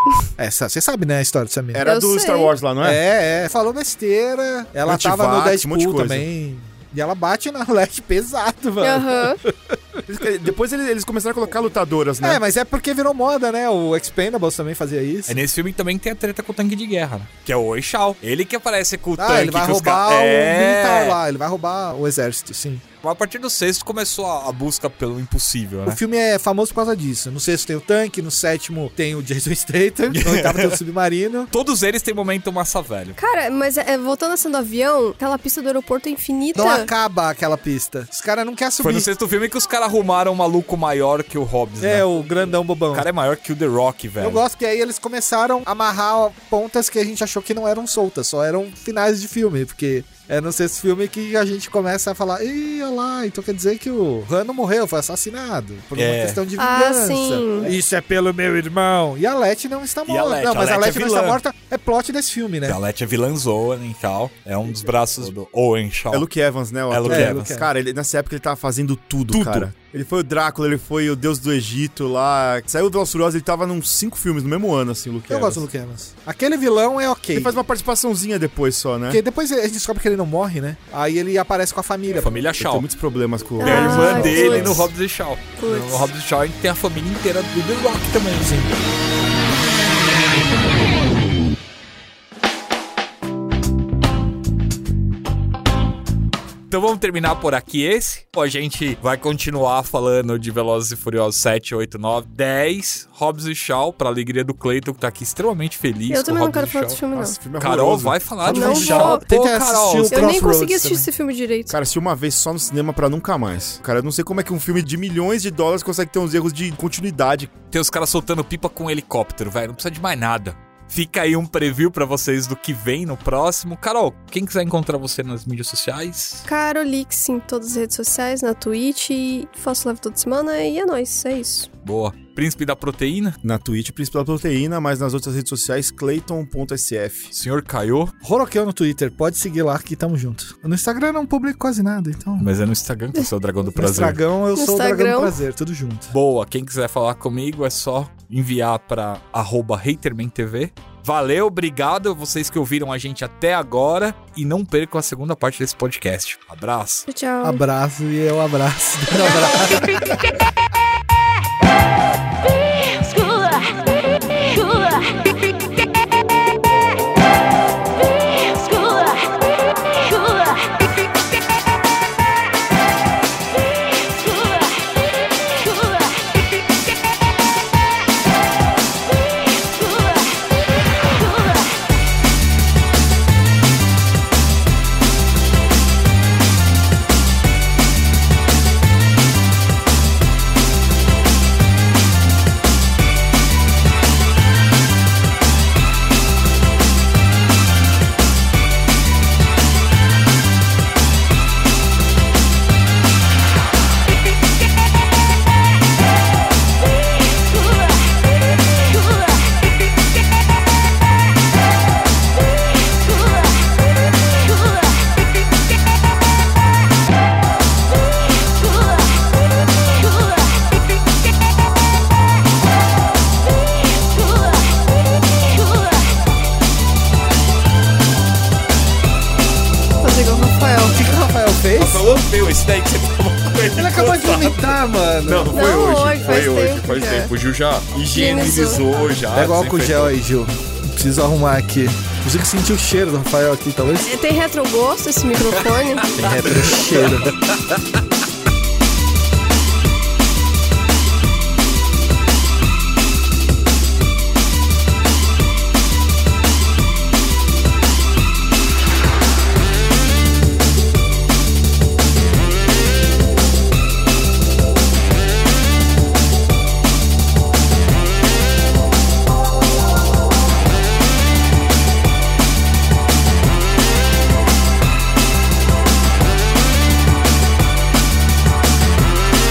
Essa, você sabe, né, a história dessa menina. Era Eu do sei. Star Wars lá, não é? É, é, falou besteira. Ela tava no Antivax, um monte de Deadpool coisa. também. E ela bate na Lash pesado, mano. Aham. Eles- Depois eles, eles começaram a colocar lutadoras, né? É, mas é porque virou moda, né? O Expendables também fazia isso. É nesse filme que também tem a treta com o tanque de guerra, né? Que é o Oixal. Ele que aparece com o tanque ah, ele vai que os roubar ca- o militar é... lá, ele vai roubar o exército, sim. A partir do sexto começou a, a busca pelo impossível, O né? filme é famoso por causa disso. No sexto tem o tanque, no sétimo tem o Jason Statham, no oitavo tem o submarino. Todos eles têm momento massa velho. Cara, mas é, voltando a cena do avião, aquela pista do aeroporto é infinita. Não acaba aquela pista. Os caras não querem Foi no subir. sexto filme que os caras arrumaram um maluco maior que o Hobbs, É, né? o grandão bobão. O cara é maior que o The Rock, velho. Eu gosto que aí eles começaram a amarrar pontas que a gente achou que não eram soltas, só eram finais de filme, porque é no sexto filme que a gente começa a falar, ih, olha lá, então quer dizer que o Han não morreu, foi assassinado, por uma É. questão de Ah, vingança. sim. Isso é pelo meu irmão. E a Letty não está E a morta. Letty? não, mas A a, Letty é Letty não está vilã. morta é plot desse filme, né? A Letty é vilãzona e tal. É um dos braços do Owen Shaw. É Luke Evans, né? o É ator? Luke É, Evans. Luke Evans. Cara, ele, nessa época ele tava fazendo tudo, Tudo. cara. Ele foi o Drácula, ele foi o Deus do Egito lá. Saiu do Velociraptor, ele tava nos cinco filmes no mesmo ano, assim, o Luke Eu Evans. gosto do Luke Evans. Aquele vilão é ok. Ele faz uma participaçãozinha depois só, né? Porque depois a gente descobre que ele não morre, né? Aí ele aparece com a família. A família Ele tem Shaw. muitos problemas com o É a irmã Ah, dele putz. no Hobbs e Shaw. Putz. No Hobbs e Shaw a gente tem a família inteira do The Rock também, assim. Então vamos terminar por aqui esse. A gente vai continuar falando de Velozes e Furiosos 7, 8, 9, 10. Hobbs e Shaw, pra alegria do Clayton, que tá aqui extremamente feliz. Eu com também não Hobbs quero e falar Shaw. desse filme, não. Nossa, esse filme é Carol horroroso. vai falar de Não Hobbs e Shaw. vou. Pô, Tenta assistir Carol, o Eu nem Crossroads consegui assistir também. esse filme direito. Cara, se uma vez só no cinema pra nunca mais. Cara, eu não sei como é que um filme de milhões de dólares consegue ter uns erros de continuidade. Tem os caras soltando pipa com helicóptero, velho. Não precisa de mais nada. Fica aí um preview pra vocês do que vem no próximo. Carol, quem quiser encontrar você nas mídias sociais, Carolix em todas as redes sociais, na Twitch, e faço live toda semana e é nóis, é isso. boa. Príncipe da Proteína, Na Twitch, principal proteína, mas nas outras redes sociais, clayton.sf. Senhor Caiô, Roroqueu no Twitter, pode seguir lá que tamo junto. No Instagram eu não publico quase nada, então. mas é no Instagram que você é o Dragão do No Prazer. Instagram eu No sou o Dragão Instagram. do Prazer, tudo junto. Boa, quem quiser falar comigo é só enviar pra arroba hatermentv. Valeu, obrigado vocês que ouviram a gente até agora. E não percam a segunda parte desse podcast. Abraço. Tchau. Abraço e eu abraço. dando abraço. Fazer igual o Ah, Rafael. O que que o Rafael fez? ouviu esse daí que você Ele acabou de vomitar, mano. Não, não foi Não, hoje. hoje, faz foi hoje, tempo faz já. tempo. O Gil já higienizou já. Pega o álcool desinfetou. gel aí, Gil. Preciso arrumar aqui. Preciso que sentir o cheiro do Rafael aqui, talvez. É, Tem retrogosto esse microfone? É, cheiro.